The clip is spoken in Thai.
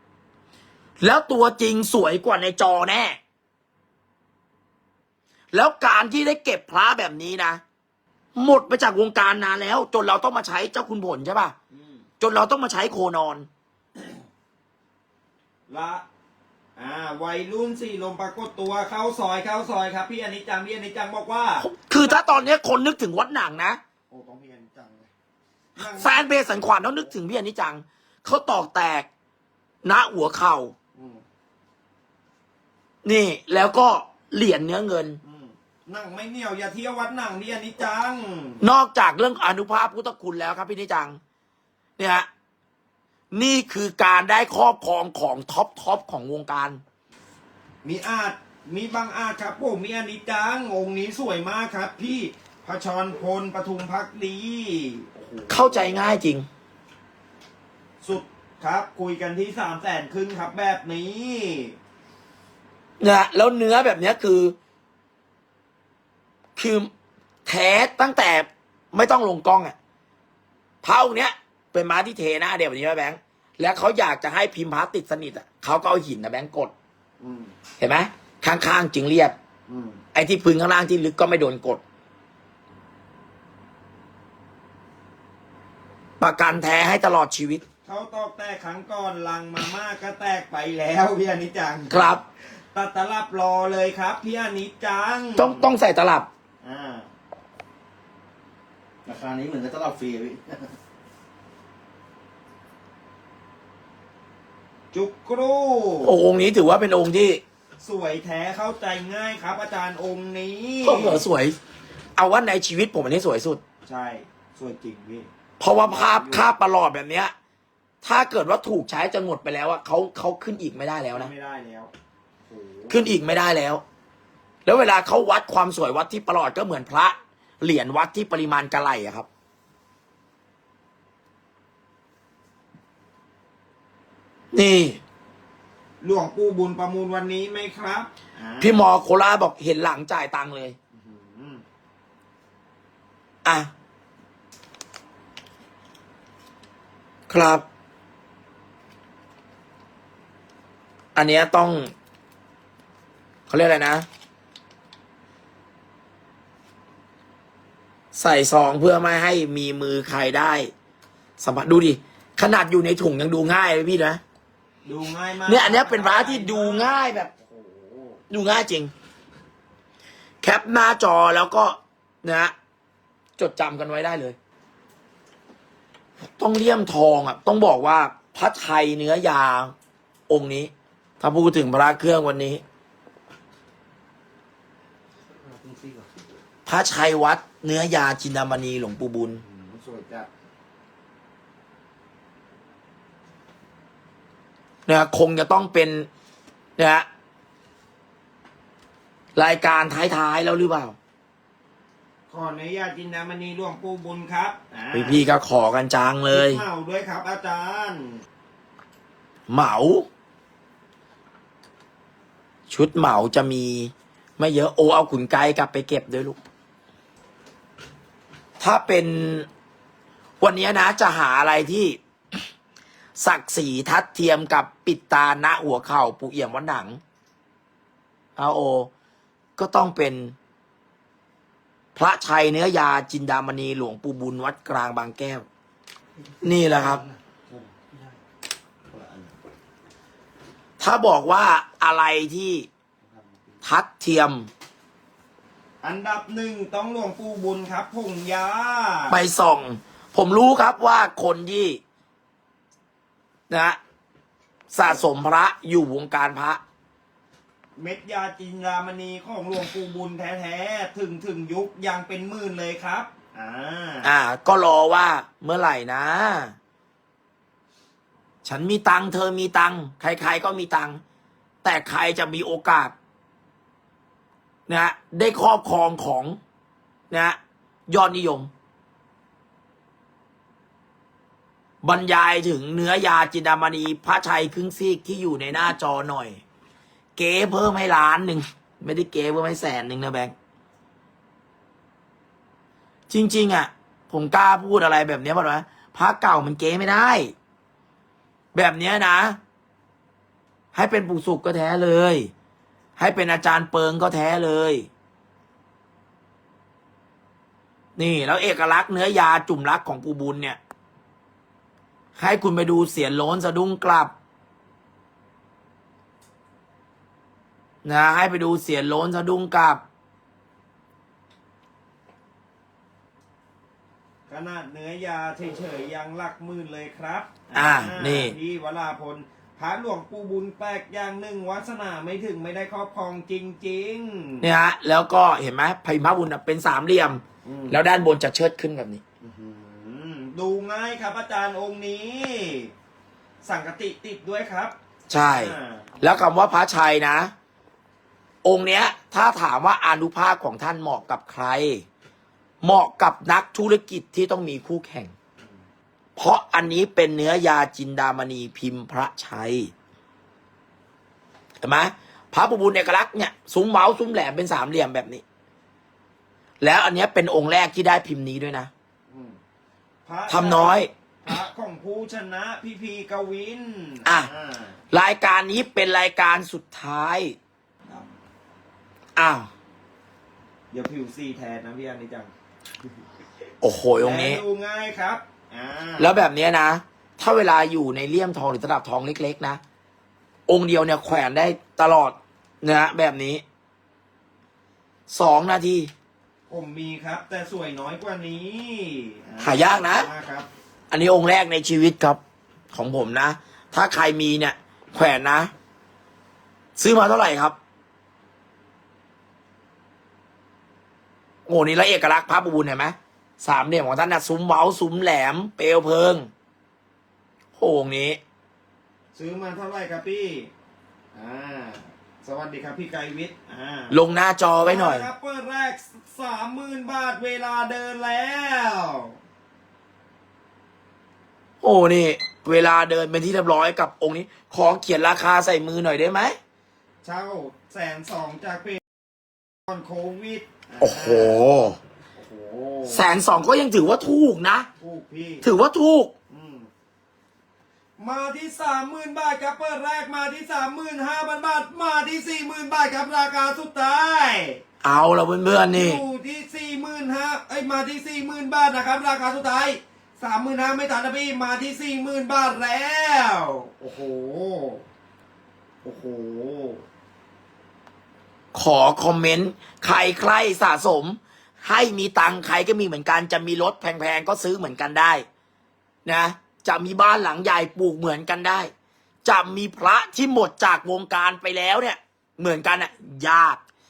แล้วตัวจริงสวยกว่าในจอแน่ แล้วการที่ได้เก็บพระแบบนี้นะ หมดไปจากวงการนานแล้ว จนเราต้องมาใช้เจ้าคุณผลใช่ป่ะอืมจนเราต้องมาใช้โคนอน ละอ่าวัยรุ่นสี่ลมปรากฏตัวเข้าซอยเข้าซอยครับ พี่อนิจจังพี่อนิจจังบอกว่า คือถ้าตอนนี้คนนึกถึงวัดหนังนะ โอ้ต้องเพียนจังเลยนั่ง แฟนเพจสันขวานต้องนึกถึงพี่อนิจจัง เขาตอกแตกณหัวเข่า อืมนี่ แล้วก็เหรียญเนื้อเงิน อืมนั่งไม่เหนียวอย่าเที่ยววัดหนังพี่อนิจจัง นอกจากเรื่องอนุภาพพุทธคุณแล้วครับพี่นิจัง เนี่ยฮะนี่คือการได้ครอบครองของท็อปท็อปของวงการ มีอาจมีบางอาจครับผมมีอนิจจังองค์นี้สวยมากครับ พี่พชรพลปทุมพักดีโอ้โห เข้าใจง่ายจริง สุดครับ คุยกันที่สามแสนครึ่งครับแบบนี้นะแล้วเนื้อแบบเนี้ยคือ คือแท้ตั้งแต่ไม่ต้องลงกล้องอะพระองค์เนี้ย เป็นม้าที่เทหน้าเดียวแบบนี้ไหมแบงค์แล้วเขาอยากจะให้พิมพ์พระติดสนิทอะเขาก็เอาหินนะแบงค์กดอืมเห็นไหมข้างๆจึงเรียบ อืมไอ้ที่พื้นข้างล่างที่ลึกก็ไม่โดนกด ประกันแท้ให้ตลอดชีวิต เขาตอกแตกครั้งก่อนลังมาม่าก็แตกไปแล้วพี่อนิจจังครับ ตัดตลับรอเลยครับพี่อนิจจังต้องต้องใส่ตลับ อ่าราคานี้เหมือนจะตลับฟรีอะพี่ จุกกรูโอ้องค์นี้ถือว่าเป็นองค์ที่สวยแท้เข้าใจง่ายครับ อาจารย์องค์นี้ก็เหอสวย เอาว่าในชีวิตผมอันนี้สวยสุด ใช่ สวยจริงพี่ เพราะว่าภาพคาบประหลอดแบบเนี้ย ถ้าเกิดว่าถูกใช้จนหมดไปแล้วอะเขาเขาขึ้นอีกไม่ได้แล้วนะ ไม่ได้แล้วโอ้โหขึ้นอีกไม่ได้แล้ว แล้วเวลาเขาวัดความสวยวัดที่ประหลอดก็เหมือนพระ เหรียญวัดที่ปริมาณกะไหลอะครับ นี่ หลวงปู่บุญประมูลวันนี้ไหมครับอ่าพี่มอโคราชบอกเห็นหลังจ่ายตังค์เลย อืมอะ ครับ อันเนี้ยต้องเขาเรียกอะไรนะ ใส่ซองเพื่อไม่ให้มีมือใครได้ สัมผัสดูดิ ขนาดอยู่ในถุงยังดูง่ายเลยพี่นะ ดูง่ายมากเนี่ยอันเนี้ยเป็นพระที่ดูง่ายแบบ โอ้โหดูง่ายจริง แคปหน้าจอแล้วก็นะฮะจดจำกันไว้ได้เลย ต้องเลี่ยมทองอะ ต้องบอกว่าพระไทยเนื้อยาองค์นี้ ถ้าพูดถึงพระเครื่องวันนี้ พระชัยวัดเนื้อยาจินดามณีหลวงปู่บุญอืมสวยจัดนะคงจะต้องเป็นนะฮะรายการท้ายๆแล้วหรือเปล่า ขออนุญาตจินดามณีหลวงปู่บุญครับอ่าพี่ๆก็ขอกันจังเลยเมาด้วยครับ อาจารย์ เหมา ชุดเหมาจะมี ไม่เยอะโอเอาขุนไกกลับไปเก็บด้วยลูก ถ้าเป็นวันนี้นะจะหาอะไรที่ ศักดิ์ศรีทัดเทียมกับปิดตาณหัวเข่าปูเอี่ยมวัดหนัง เอาโอ ก็ต้องเป็น พระชัยเนื้อยาจินดามณีหลวงปู่บุญวัดกลางบางแก้ว นี่แหละครับโอ้ไม่ได้คนละอันถ้าบอกว่าอะไรที่ทัดเทียม อันดับหนึ่งต้องหลวงปู่บุญครับผงยาไปส่อง ผมรู้ครับว่าคนที่นะสะสมพระอยู่วงการพระ เม็ดยาจินดามณีของหลวงปู่บุญแท้ๆ ถึงถึงยุคยังเป็นหมื่นเลยครับ อ่า อ่า ก็รอว่าเมื่อไหร่นะ ฉันมีตังค์เธอมีตังค์ใคร ๆ ก็มีตังค์แต่ใครจะมีโอกาสนะได้ครอบครองของนะยอดนิยม บรรยายถึงเนื้อยาจินดามณีพระชัยครึ่งซีกที่อยู่ในหน้าจอหน่อย เก๋เพิ่มให้ล้านหนึ่งไม่ได้เก๋เพิ่มให้แสนหนึ่งนะแบงค์จริง ๆ อะ ผมกล้าพูดอะไรแบบเนี้ยเพราะว่าพระเก่ามันเก๋ไม่ได้ แบบเนี้ยนะ ให้เป็นปู่สุกก็แท้เลย ให้เป็นอาจารย์เปิงก็แท้เลย นี่แล้วเอกลักษณ์เนื้อยาจุ่มรักของปูบุญเนี่ย ให้คุณไปดูเสียนโล้นสะดุ้งกลับ นะให้ไปดูเสียนโล้นสะดุ้งกลับขนาดเนื้อยาเฉยๆยังหลักหมื่นเลยครับอ่านี่พี่วราพลพระหลวงปู่บุญแปลกอย่างหนึ่งวัสนาไม่ถึงไม่ได้ครอบครองจริงๆ เนี่ยฮะแล้วก็เห็นไหมพิมพ์พระบุญน่ะเป็นสามเหลี่ยม อืม แล้วด้านบนจะเชิดขึ้นแบบนี้อื้อหืออืมดูง่ายครับอาจารย์องค์นี้ สังกติติดด้วยครับใช่ อ่าแล้วคำว่าพระชัยนะ องค์เนี้ย ถ้าถามว่าอานุภาพของท่านเหมาะกับใคร เหมาะกับนักธุรกิจที่ต้องมีคู่แข่ง เพราะอันนี้เป็นเนื้อยาจินดามณีพิมพ์พระชัยเห็นไหมพระประบุญเอกลักษณ์เนี่ยซุ้มเว้าซุ้มแหลมเป็นสามเหลี่ยมแบบนี้ แล้วอันเนี้ยเป็นองค์แรกที่ได้พิมพ์นี้ด้วยนะอืมพระทำน้อย พระของผู้ชนะพีพีกวิน อะารายการนี้เป็นรายการสุดท้ายครับ อ้าว เดี๋ยวผิวซีแทนนะพี่อันนี้จังโอ้โหองค์นี้และดูง่ายครับอ่าแล้วแบบเนี้ยนะ ถ้าเวลาอยู่ในเลี่ยมทองหรือตลับทองเล็กๆนะ องค์เดียวเนี่ยแขวนได้ตลอดนะแบบนี้ สองนาที ผมมีครับ แต่สวยน้อยกว่านี้หายากนะมากครับ อันนี้องค์แรกในชีวิตครับ ของผมนะ ถ้าใครมีเนี่ย แขวนนะ ซื้อมาเท่าไหร่ครับ โอ้นี่แล้วเอกลักษณ์พระประบุญเห็นไหมสามเหลี่ยมของท่านนะซุ้มเว้าซุ้มแหลม เปลวเพลิงโอ้องค์นี้ ซื้อมาเท่าไหร่ครับพี่ อ่า สวัสดีครับพี่ไกรวิทย์ อ่า ลงหน้าจอไว้หน่อย ครับเปิดแรกสามหมื่นบาทเวลาเดินแล้ว โอ้นี่ เวลาเดินเป็นที่เรียบร้อยกับองค์นี้ ขอเขียนราคาใส่มือหน่อยได้ไหม เช่าแสนสองจากเพจ ก่อนโควิดโอ้โหโอ้โหแสนสองก็ยังถือว่าถูกนะ ถูกพี่ถือว่าถูก อืมมาที่สามหมื่นบาทครับเปิดแรกมาที่สามหมื่นห้าพันบาท มาที่สี่หมื่นบาทครับราคาสุดท้ายเอาละเพื่อนๆนี่ อยู่ที่สี่หมื่นห้าไอยมาที่สี่หมื่นบาทนะครับราคาสุดท้ายสามหมื่นห้าไม่ทันนะพี่มาที่สี่หมื่นบาทแล้ว โอ้โห โอ้โห ขอคอมเมนต์ใครใครสะสม ให้มีตังค์ใครก็มีเหมือนกันจะมีรถแพงๆก็ซื้อเหมือนกันได้ นะ จะมีบ้านหลังใหญ่ปลูกเหมือนกันได้ จะมีพระที่หมดจากวงการไปแล้วเนี่ย เหมือนกันอะยาก